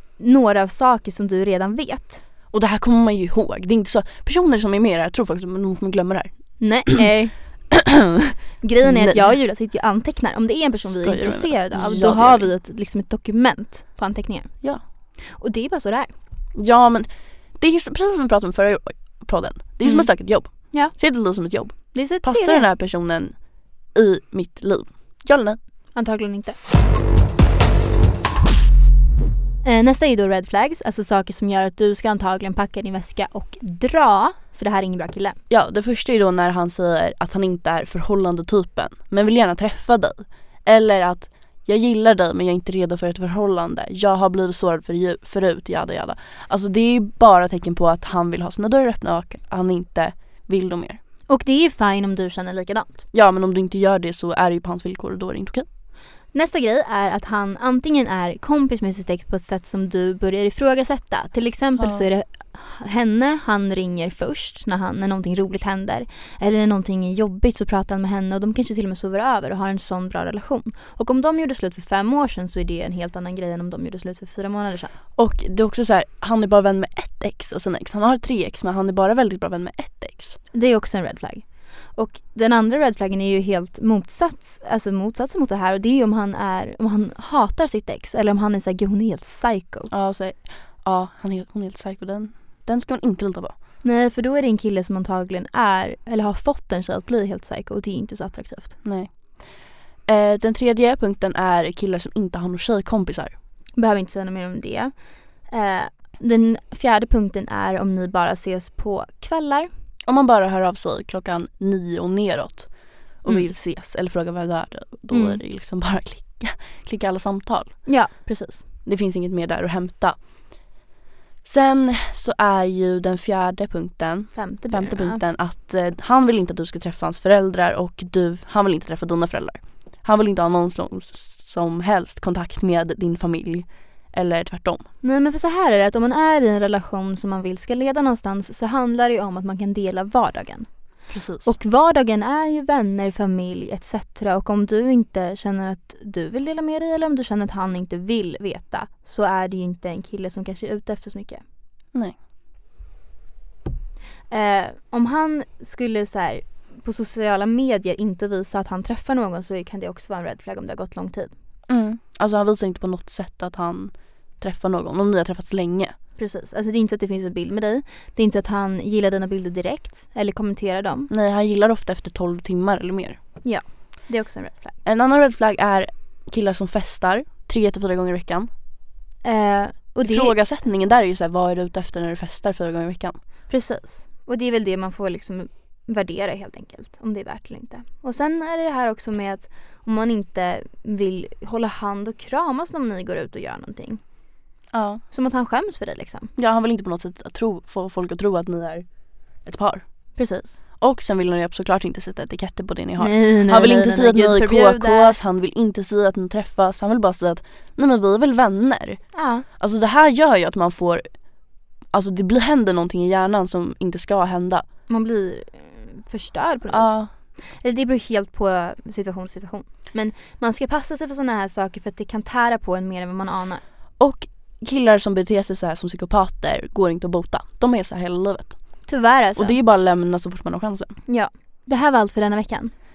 några av saker som du redan vet. Och det här kommer man ju ihåg. Det är inte så personer som är med i det här tror faktiskt att de kommer glömma det här. Nej. Grejen är Nej. att jag och Julia sitter ju och antecknar. Om det är en person vi Skojar är du med mig? intresserade av Ja, då det har gör vi ju ett, liksom ett dokument på anteckningar. Ja. Och det är bara så det är. Ja men det är så- precis som vi pratade om förra podden. Det är som Mm. ett stökigt jobb. Ja. Se det lite som ett jobb. Det är så ett Passar CV. den här personen i mitt liv? Ja eller nej? Antagligen inte. Eh, Nästa är då red flags, alltså saker som gör att du ska antagligen packa din väska och dra. För det här är ingen bra kille. Ja, det första är då när han säger att han inte är förhållandetypen men vill gärna träffa dig. Eller att jag gillar dig men jag är inte redo för ett förhållande. Jag har blivit sårad för ju- förut, jada jada. Alltså det är bara tecken på att han vill ha sina dörrar öppna och han inte vill dem mer. Och det är ju fine om du känner likadant. Ja men om du inte gör det så är det ju på hans villkor och då är det inte okej. Nästa grej är att han antingen är kompis med sitt ex på ett sätt som du börjar ifrågasätta. Till exempel Ja. så är det henne. Han ringer först när, han, när någonting roligt händer. Eller när någonting är jobbigt så pratar han med henne och de kanske till och med sover över och har en sån bra relation. Och om de gjorde slut för fem år sedan så är det en helt annan grej än om de gjorde slut för fyra månader sedan. Och det är också så här, han är bara vän med ett ex och sina ex. Han har tre ex men han är bara väldigt bra vän med ett ex. Det är också en red flag. Och den andra red flaggen är ju helt motsats, alltså motsatsen mot det här och det är ju om han, är, om han hatar sitt ex eller om han är såhär, gud hon är helt psycho. Ja, och så, ja han är, hon är helt psycho. Den, den ska man inte lita på. Nej för då är det en kille som antagligen är, eller har fått en tjej att bli helt psycho och det är inte så attraktivt. Nej. Eh, den tredje punkten är killar som inte har några tjejkompisar. Behöver inte säga något mer om det. Eh, den fjärde punkten är om ni bara ses på kvällar. Om man bara hör av sig klockan nio och neråt och Mm. vill ses eller fråga vad är det, då Mm. är det ju liksom bara att klicka, klicka alla samtal. Ja precis. Det finns inget mer där att hämta. Sen så är ju den fjärde punkten, Femte, femte blir det, va? punkten att eh, han vill inte att du ska träffa hans föräldrar och du, han vill inte träffa dina föräldrar. Han vill inte ha någon som, som helst kontakt med din familj eller tvärtom. Nej men för så här är det att om man är i en relation som man vill ska leda någonstans så handlar det ju om att man kan dela vardagen. Precis. Och Och vardagen är ju vänner, familj etc. Och om du inte känner att du vill dela med dig eller om du känner att han inte vill veta så är det ju inte en kille som kanske är ute efter så mycket. Nej. Eh, om han skulle så här, på sociala medier inte visa att han träffar någon så kan det också vara en red flag om det har gått lång tid. mm. Alltså han visar inte på något sätt att han träffar någon, om ni har träffats länge. Precis, alltså det är inte så att det finns en bild med dig. Det är inte så att han gillar dina bilder direkt eller kommenterar dem. Nej, han gillar ofta efter 12 timmar eller mer. Det är också en red flag. En annan red flag är killar som festar tre till fyra gånger i veckan. Eh, och det, Ifrågasättningen där är ju såhär, vad är du ute efter när du festar fyra gånger i veckan? Precis. Och det är väl det man får liksom värdera helt enkelt. Om det är värt eller inte. Och sen är det det här också med att om man inte vill hålla hand och kramas när ni går ut och gör någonting. Ja. Som att han skäms för dig liksom. Ja, han vill inte på något sätt att tro, få folk att tro att ni är ett par. Precis. Och sen vill han ju såklart inte sätta etiketter på det ni har. Nej, nej, han vill nej, inte nej, säga att ni nej, är Gud förbjude. KKs, han vill inte säga att ni träffas, han vill bara säga att nej men vi är väl vänner. Ja, Alltså det här gör ju att man får, alltså det blir, händer någonting i hjärnan som inte ska hända. Alltså, man blir eh, förstörd på något vis. Ja, Eller det beror helt på situation till situation. Men man ska passa sig för sådana här saker för att det kan tära på en mer än vad man anar. Och killar som beter sig så här som psykopater går inte att bota. De är så här hela livet. Tyvärr alltså. Och det är ju bara att lämna så fort man har chansen. Ja. Det här var allt för denna veckan.